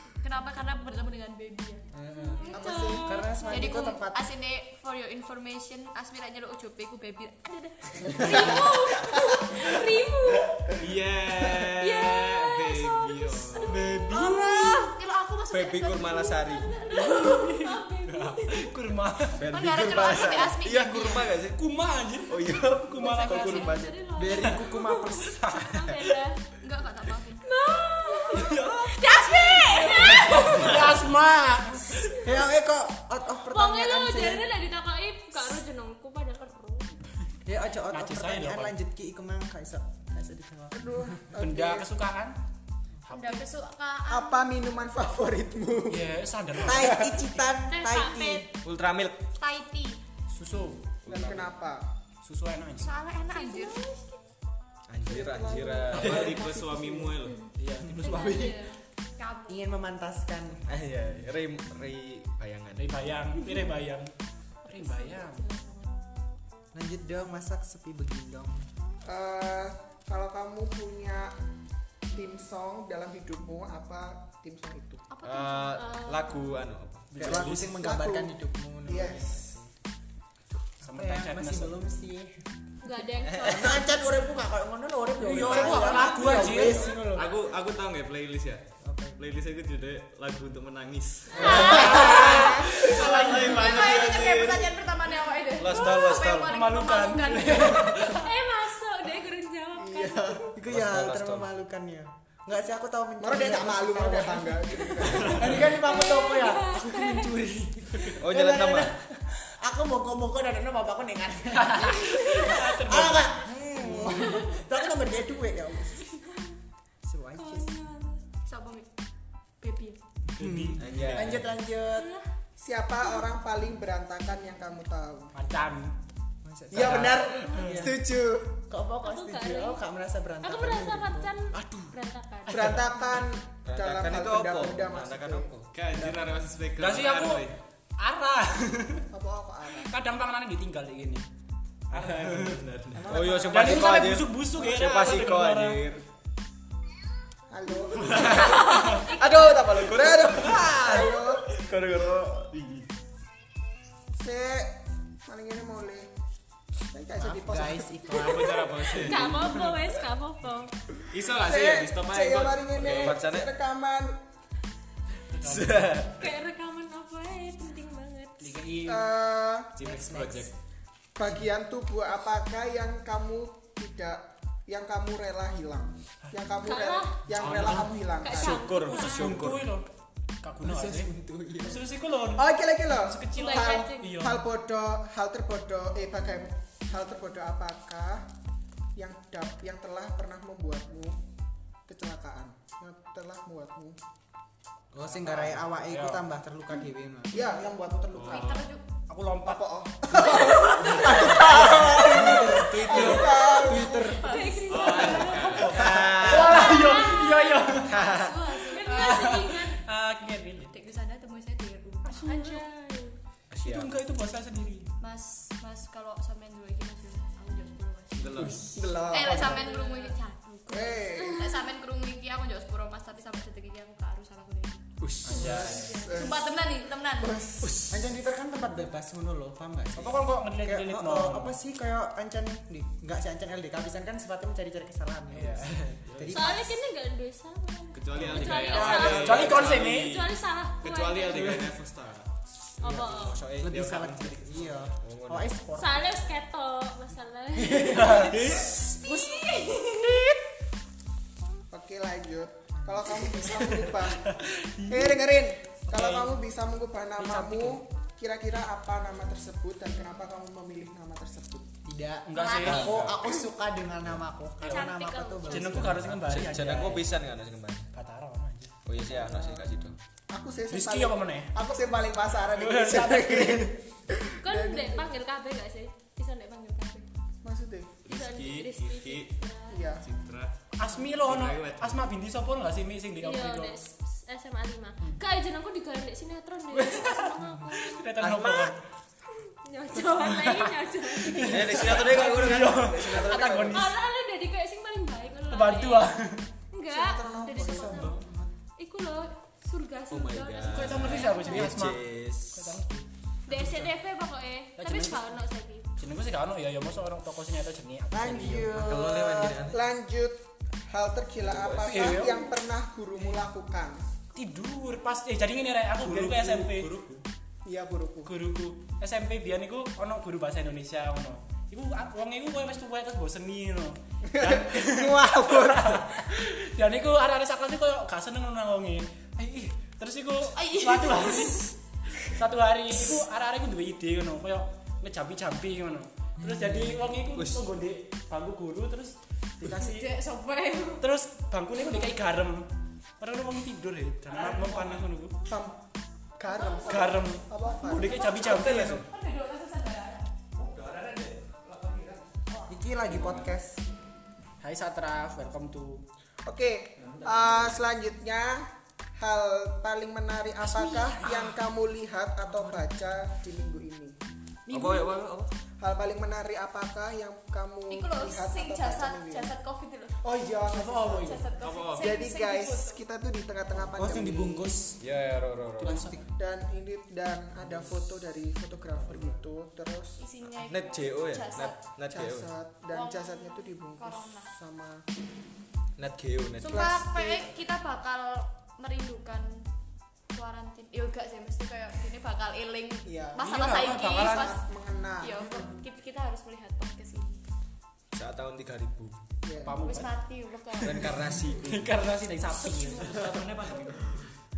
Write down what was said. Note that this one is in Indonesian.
Kenapa? Karena bertemu dengan baby ya. Apa sih? Karena semakin Jadi itu ku tempat asine for your information Asmi nak nyeluk ujope ku baby. Ada dah. Rimu. Iya Baby Baby kurma lasari. Kurma. Baby Kan gara-gara kurma aku di lasari. Asmi Iya kurma gak sih? Kuma anjir. Oh iya. Kuma Kok lah. kurma sih? beri kuku mapers. Beda. Enggak enggak tak maafin. Di Asmi. Asma. Ya eh kok out of Wong pertanyaan sih. jadi nek ditakoki gak ero jenengku padahal kan. Ya aja out of aja pertanyaan lanjut ki iku mang gak iso. Gak iso dijawab. Aduh. Benda kesukaan. Udah kesukaan. Apa minuman favoritmu? Ya. Tai icitan, Teh tai sapi. tea. Ultra milk. Thai tea. Susu. Dan kenapa? Susu enak anjir. Soalnya enak anjir. Anjir anjir. Apa tipe suamimu lo? Iya, tipe suami. Ingin memantaskan. Ah iya, ri ri bayangan. Ri bayang, ri bayang. Ri bayang. Lanjut dong masak sepi begini dong. Eh, kalau kamu punya tim song dalam hidupmu apa tim song itu? Apa tuh? Eh, lagu anu? Kayak lagu sing menggambarkan hidupmu. Yes. Sama ya, masih belum sih. Enggak ada yang Nancan uripku gak kayak ngono lho urip ya. Iya, urip uripku aja. gak lagu, Ya lho. Aku aku tahu nggak playlist ya? Playlist itu judulnya lagu untuk menangis. Memang itu kan kayak pertanyaan pertama nih awak itu. Lost doll, lost Apa yang doll. paling Memalukan. Kan. Iku ya hal termemalukan ya. Enggak sih aku tahu mencuri. Moro dia tak malu, moro dia bangga. Tadi kan di aku toko ya. Aku tuh mencuri. Oh jalan nama. Aku moko-moko dan ada bapakku nengar. Ala kak. Tapi aku nomor dia duit ya. Seru aja. Siapa Mi? Baby. Anjay. Lanjut lanjut. Siapa orang paling berantakan yang kamu tahu? Macan. Masa- Iya benar. Setuju. Kok apa kok Aku setuju? gak- merasa berantakan. Aku merasa macan berantakan. Berantakan dalam Berantakan hal itu apa? Berantakan apa? Kayak anjir ada masih speaker. Gak sih aku arah. Apa apa arah? Kadang panganannya ditinggal kayak gini. Oh iya pasti itu kok anjir. busuk-busuk ya. Sing pasti kok anjir. Halo. Aduh, tak malu gue. Aduh. Ayo. Gara-gara Se paling ini mulai. Saya kayak sedih pos. Guys iklan. Apa cara bosnya? Gak apa-apa wes, gak apa-apa. Iso gak sih ya di stop aja. paling ini. bacanya. se Rekaman. Kayak rekaman apa ya penting banget. Eh, Cimex Project. bagian tubuh apakah yang kamu tidak yang kamu rela hilang? Yang kamu rela, yang rela kamu hilangkan. Syukur, syukur. Kak guna gak sih? Khusus iku lho. Oh, iki loh. Sekecil hal. Iya. hal bodoh, hal terbodoh, eh bagaimana hal terbodoh apakah yang dap, yang telah pernah membuatmu kecelakaan, yang telah membuatmu, Oh sing garai awake iku tambah terluka dhewe mah. ya, yang membuatmu terluka. Twitter juga. Aku lompat. Apa oh? Iya, iya, iya. Kan masih ingat. Ah, kira ini. Dek di sana temui saya di rumah. Aja. Itu enggak itu bahasa sendiri. Mas, mas kalau sampean dulu Delok. Eh, lek sampean krungu iki cah. Eh, Lek sampean krungu iki aku jauh sepuluh mas tapi sampai detik iki aku gak harus salah kudu. Sumpah temenan nih, temenan. Ancan Twitter kan tempat bebas ngono lho, paham gak sih? Apa kok Kayak, ngelilit-ngelilit oh, no? oh, apa sih kayak ancan di enggak sih ancan LDK pisan kan sifatnya mencari-cari kesalahan ya. Jadi Soalnya kini gak ada salah. Kecuali LDK Kecuali ya. salah. Kecuali konsen nih. Kecuali salah. Kecuali LDK Neversta. Apa? Lebih dia salah kan- sedikit. Iya. Oh, e-sport. Soalnya wis ketok masalahnya. Oke lanjut. Kalau kamu bisa mengubah, eh dengerin. Kalau kamu bisa mengubah namamu, kira-kira apa nama tersebut dan kenapa kamu memilih nama tersebut? Tidak. Enggak sih. Aku aku suka dengan namaku karena namaku tuh. Jenengku harus kembali aja. Jenengku pisan kan harus kembali. Aja. Oh iya sih ana sih kasih dong. Aku sih yang Rizky paling- apa meneh? Aku sih paling pasaran di Indonesia dengerin. Kan ndek panggil KB gak sih? Bisa ndek panggil KB. Maksudnya? Rizky, Rizky, Rizky. Citra. Iya. Citra. Asmi lo ono. Private. Asma binti sapa enggak sih mi sing di Iya, opo iku? ndek SMA 5. Kak jenengku digawe ndek sinetron deh. Aku. Nopo kan? Nyocoan lagi nyocoan. Eh di sinetron deh kok ngono kan. Di sinetron kok. Antagonis. Ala-ala dari kayak sing paling baik ngono lho. Bantu ah. Enggak, dari Iku lho surga Oh my surga. god. Kok sama siapa jenenge Asma? Yes. Di SCTV pokoknya. Tapi gak ono saiki. Jenengku sih gak ono ya, ya mosok orang toko sinetron jenenge. Lanjut. Kalau lewat gini aneh. Lanjut. Hal tergila apakah Iya. yang pernah gurumu lakukan? Tidur pas eh jadi ngene rek, aku ku SMP. Iya guruku. Guruku SMP biyen iku ono guru bahasa Indonesia ngono. Iku wong iku koyo wis tuwek terus bosen ngono. Dan Ngawur. dan iku arek-arek sak kelas iku koyo gak seneng nang wonge. Ai, ih. Terus iku suatu hari satu hari iku arek-arek iku duwe ide ngono, koyo ngejampi-jampi ngono. Terus jadi wong iku tunggu di bangku guru terus dikasih sope. terus bangku ini kayak garam. Orang wong tidur ya, dan mau panas ngono ku. Pam garam. Garam. Apa? Udah kayak jampi-jampi langsung. Iki lagi podcast. Hai Satraf, welcome to Oke, eh, selanjutnya hal paling menarik apakah yang kamu lihat atau baca di minggu ini? Apa ya apa apa? Hal paling menarik apakah yang kamu Iku lihat sing atau jasad jasad covid itu. Oh iya. Jasad covid. Jadi guys, kita tuh di tengah-tengah Oh, pandemi. yang dibungkus. Ya ya ro ro ro. Plastik. dan ini dan ada foto dari fotografer gitu terus isinya itu Net JO ya? jasad. Net net GO. jasad dan jasadnya tuh dibungkus corona. sama Net GO net. Sumpah kita bakal merindukan kuarantin. Ya enggak sih, mesti kayak ini bakal eling Iya. masa-masa Iya, ini bakalan pas mengenal ya kita, kita harus melihat podcast ini. Saat tahun 3000. Ya. Pamu Wis mati bakal. Reinkarnasi. karena sih dari sapi.